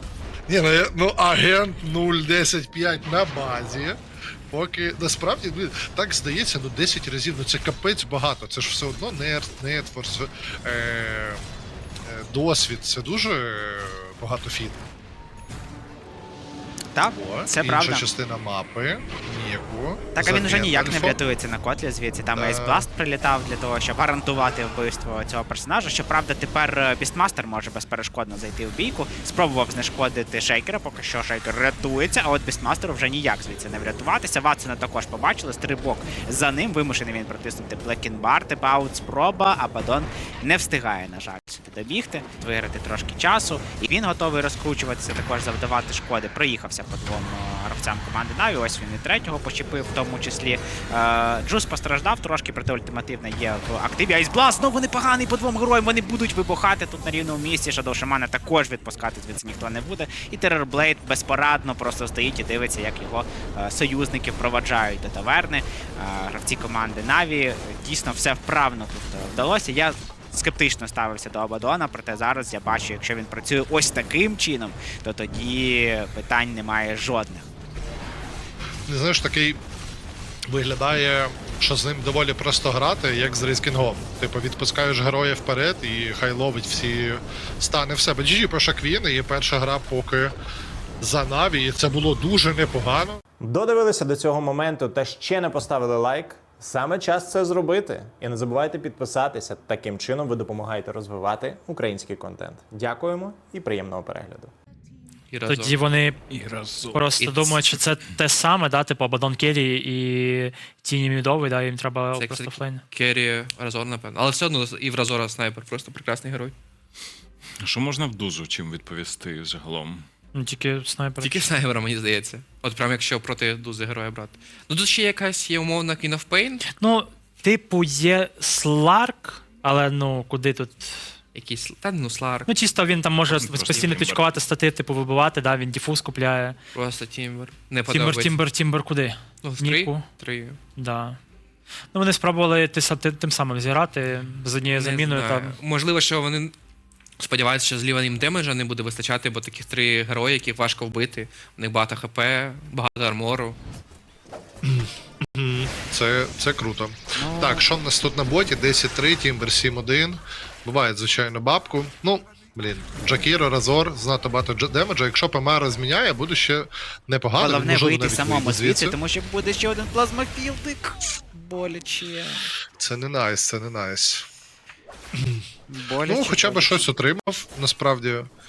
Ні, ну, ну агент 0.10.5 на базі. Поки насправді ну, так здається, ну 10 разів, ну це капець багато. Це ж все одно нерд, нетфорс, е, е, досвід. Це дуже е, багато фіт. Так, О, це інша правда. частина мапи. Ніку. Так, а він вже ніяк не врятується на котлі звідси. Там. Ейс Бласт прилітав для того, щоб гарантувати вбивство цього персонажа. Щоправда, тепер Бістмастер може безперешкодно зайти в бійку. Спробував знешкодити шейкера, поки що шейкер рятується, а от Бістмастеру вже ніяк звідси не врятуватися. Ватсона також побачили, стрибок за ним. Вимушений він протиснути Блекінбар, типаут спроба, а Бадон не встигає, на жаль, сюди добігти, виграти трошки часу. І він готовий розкручуватися, також завдавати шкоди. Проїхався по двом е, гравцям команди Наві. Ось він і третього почепив, в тому числі. Е, Джус постраждав трошки, проте ультимативна є в активі. Айсбласт знову непоганий по двом героям. Вони будуть вибухати тут на рівному місці. Шадоу Шамана також відпускати звідси ніхто не буде. І Террорблейд безпорадно просто стоїть і дивиться, як його е, союзники впроваджають до таверни. Гравці команди Наві дійсно все вправно тут вдалося. Я скептично ставився до Абадона, проте зараз я бачу, якщо він працює ось таким чином, то тоді питань немає жодних. Не знаєш, такий виглядає, що з ним доволі просто грати, як з рейскінгом. Типу, відпускаєш героя вперед і хай ловить всі стани в себе. GG перша квін, і перша гра поки за Наві, і це було дуже непогано. Додивилися до цього моменту та ще не поставили лайк. Саме час це зробити. І не забувайте підписатися. Таким чином ви допомагаєте розвивати український контент. Дякуємо і приємного перегляду. І разом. Тоді вони І разом. просто І думають, що це те саме, да, типу Абадон Керрі і Тіні Мідовий, да, їм треба Це просто флейн. Керрі, Разор, напевно. Але все одно і в Разора снайпер, просто прекрасний герой. Що можна в дузу чим відповісти загалом? Ну, тільки снайпер. Тільки снайпера, мені здається. От прям якщо проти дузи героя брати. Ну тут ще якась є умовна Queen of Pain, Ну, типу, є Сларк, але ну куди тут. якийсь. Та ну Сларк, Ну, чисто він там може Просто постійно Тімбер. точкувати стати, типу, вибивати, да, він діфуз купляє. просто Тімбер. Не Тімбер, подобається. Тімбер, Тімбер куди? Ну, в три. Ніку. Три. Да. Ну, вони спробували ти сам- ти- тим самим зіграти з однією Не заміною. знаю. Там. Можливо, що вони сподіваються, що зліва їм демеджа не буде вистачати, бо таких три герої, яких важко вбити. У них багато хп, багато армору. Це, це круто. Ну, Так, що в нас тут на боті? 10-3, Тімбер 7-1. Буває, звичайно, бабку. Ну, блін, Джакіро, Разор, знато багато демеджа. Якщо ПМР зміняє, буде ще непогано. Головне можливо, вийти самому звідси, тому що буде ще один плазмофілдик. Боляче. Це не найс, це не найс. Боляче. Ну, хоча б щось отримав, насправді.